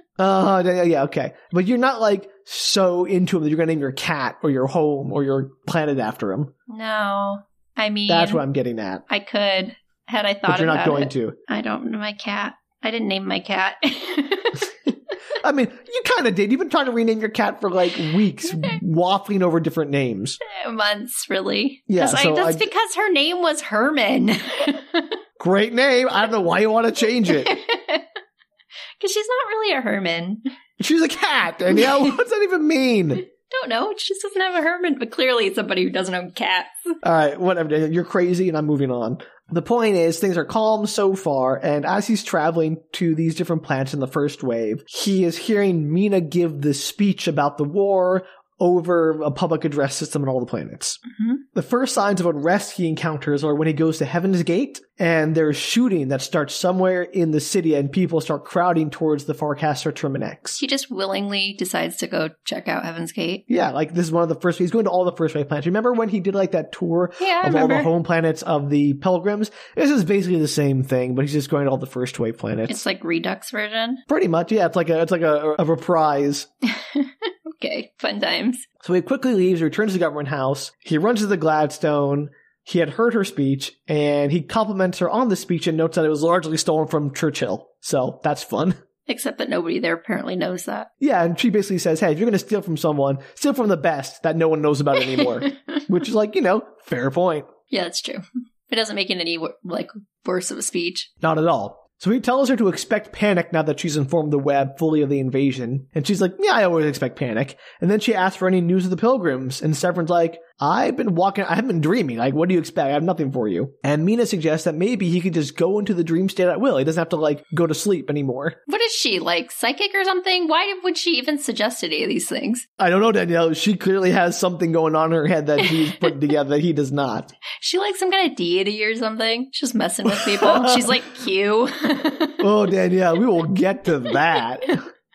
Uh, yeah, yeah, okay. But you're not like so into him that you're going to name your cat or your home or your planet after him. no, I mean, That's what I'm getting at. I could had I thought But you're about not going it. to. I don't know my cat. I didn't name my cat. I mean, you kind of did. You've been trying to rename your cat for like weeks, waffling over different names. Months, really. Yeah, 'Cause I, so just I- because her name was Herman. Great name. I don't know why you want to change it. Because she's not really a Herman. She's a cat, Danielle. What's that even mean? Don't know. She just doesn't have a Herman, but clearly it's somebody who doesn't own cats. All right, whatever. Danielle. You're crazy, and I'm moving on. The point is, things are calm so far, and as he's traveling to these different plants in the first wave, he is hearing Mina give the speech about the war over a public address system on all the planets. Mhm. The first signs of unrest he encounters are when he goes to Heaven's Gate, and there's shooting that starts somewhere in the city, and people start crowding towards the Farcaster Terminex. She just willingly decides to go check out Heaven's Gate. Yeah, like this is one of the first. He's going to all the first wave planets. Remember when he did like that tour Yeah, I of all remember. the home planets of the pilgrims? This is basically the same thing, but he's just going to all the first wave planets. it's like Redux version. Pretty much, yeah. It's like a it's like a, a reprise. okay, fun times. So he quickly leaves, returns to the government house. He runs to the Gladstone. He had heard her speech, and he compliments her on the speech and notes that it was largely stolen from Churchill. So that's fun. Except that nobody there apparently knows that. Yeah, and she basically says, "Hey, if you're going to steal from someone, steal from the best that no one knows about anymore," which is like, you know, fair point. yeah, that's true. It doesn't make it any wor- like worse of a speech. Not at all. So he tells her to expect panic now that she's informed the web fully of the invasion. And she's like, Yeah, I always expect panic. And then she asks for any news of the pilgrims. And Severin's like, I've been walking, I haven't been dreaming. Like, what do you expect? I have nothing for you. And Mina suggests that maybe he could just go into the dream state at will. He doesn't have to, like, go to sleep anymore. What is she like psychic or something? Why did- would she even suggest any of these things? I don't know, Danielle. She clearly has something going on in her head that he's putting together that he does not. She like some kind of deity or something. She's just messing with people. She's like Q. Oh, Danielle, we will get to that.